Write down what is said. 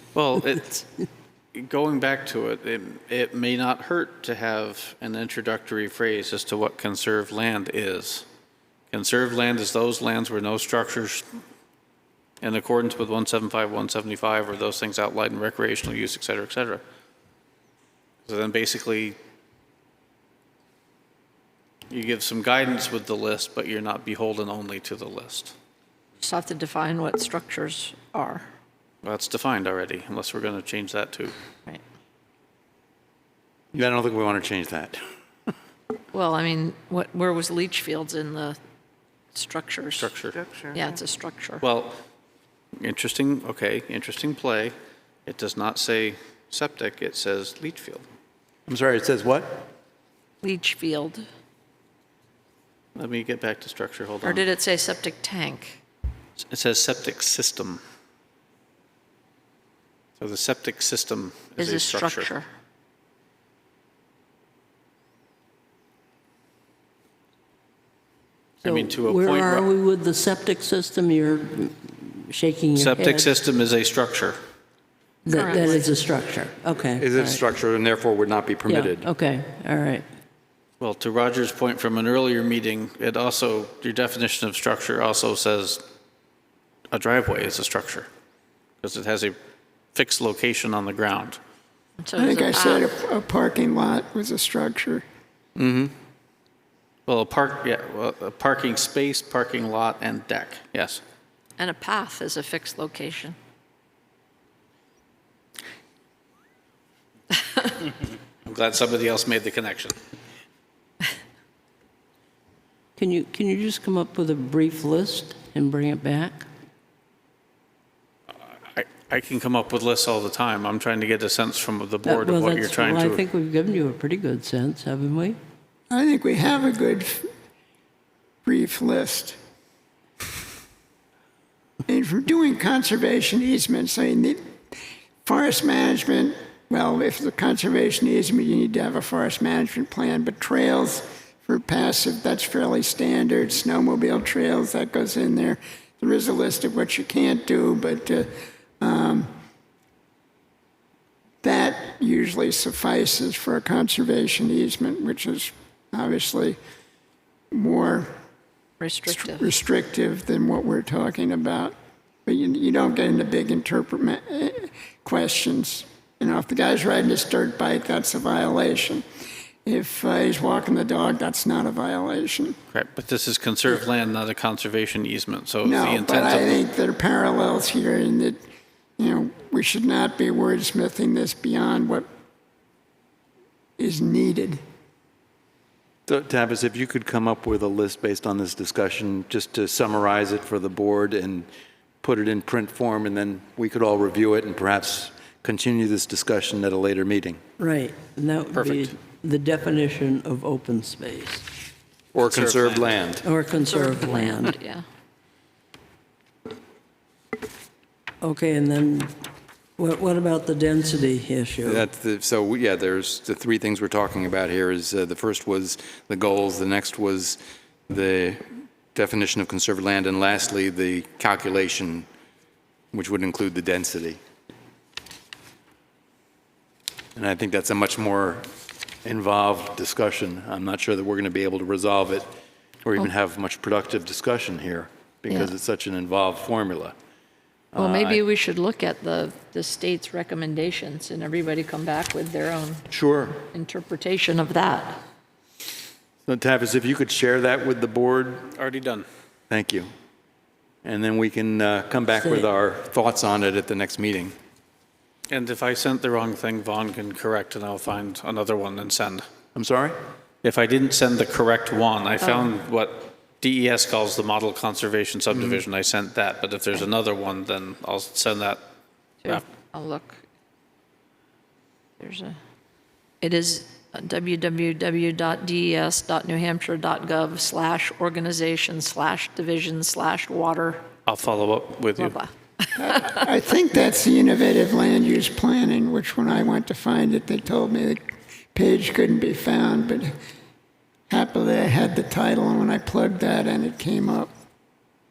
Well, it's, going back to it, it, it may not hurt to have an introductory phrase as to what conserved land is. Conserved land is those lands where no structures in accordance with 175, 175, or those things outlined in recreational use, et cetera, et cetera. So then basically, you give some guidance with the list, but you're not beholden only to the list. Just have to define what structures are, Well, That's defined already, unless we're going to change that too. right? Yeah, I don't think we want to change that. Well, I mean, what, where was leach fields in the structures? Structure. Yeah, it's a structure. Well, interesting, okay, interesting play. It does not say septic, it says leach field. I'm sorry, it says what? Leach field, Let me get back to structure, hold or on. did it say septic tank? It says septic system. So the septic system Is is a a structure. structure. I mean, to a Where point are where- we with the septic system? You're shaking your head. Septic system is a structure. That that Correct. is a structure, okay. Is all it right. a structure and therefore would not be Yeah, permitted? Okay, all right. Well, to Roger's point from an earlier meeting, it also, your definition of structure also says a driveway is a structure because it has a fixed location on the ground. So I is think it I said on- a, a parking lot was a structure. Well, a park, yeah, well, a parking space, parking lot, and deck, yes. And a path is a fixed location. I'm glad somebody else made the connection. Can you, can you just come up with a brief list and bring it back? I, I can come up with lists all the time. I'm trying to get a sense from the That- board well, of what you're that's- trying Well, I to. think we've given you a pretty good sense, haven't we? I think we have a good f- brief list. And from doing conservation easements, I need forest management. Well, if the conservation easement, you need to have a forest management plan, but trails for passive, that's fairly standard. Snowmobile trails, that goes in there. There is a list of what you can't do, but uh, that usually suffices for a conservation easement, which is obviously more Restrictive. restrictive than what we're talking about. But you, you don't get into big interpret eh, questions. You know, if the guy's riding his dirt bike, that's a violation. If uh, he's walking the dog, that's not a violation. Correct, but this is conserved land, not a conservation easement, so the No, but I intent of, think there are parallels here in that, you know, we should not be wordsmithing this beyond what is needed. So, Tavis, if you could come up with a list based on this discussion, just to summarize it for the board and put it in print form, and then we could all review it and perhaps continue this discussion at a later meeting. Right, and that would be Perfect. the definition of open space Or Conserved conserved land. or conserved land. Yeah. uh, Okay, and then what, what about the density issue? That's the, so, yeah, there's, the three things we're talking about here is, uh, the first was the goals, the next was the definition of conserved land, and lastly, the calculation, which would include the density. And I think that's a much more involved discussion. I'm not sure that we're going to be able to resolve it or even have much productive discussion here because Yeah. it's such an involved formula. Well, maybe we should look at the, the state's recommendations and everybody come back with their own Sure. interpretation of that. So Tavis, if you could share that with the board, already done. Thank you. And then we can uh, come back with our thoughts on it at the next meeting. And if I sent the wrong thing, Vaughn can correct, and I'll find another one and send. I'm sorry? If I didn't send the correct one, Oh. I found what DES calls the model conservation Mm-hmm. subdivision, I sent that, but if there's another one, then I'll send that. Sure. af- I'll look. There's a, it is E www.des.newhampshire.gov/organization/division/water, I'll follow up with blah, you. blah. I think that's the innovative land use planning, which when I went to find it, they told me the page couldn't be found, but happily I had the title, and when I plugged that in, it came up.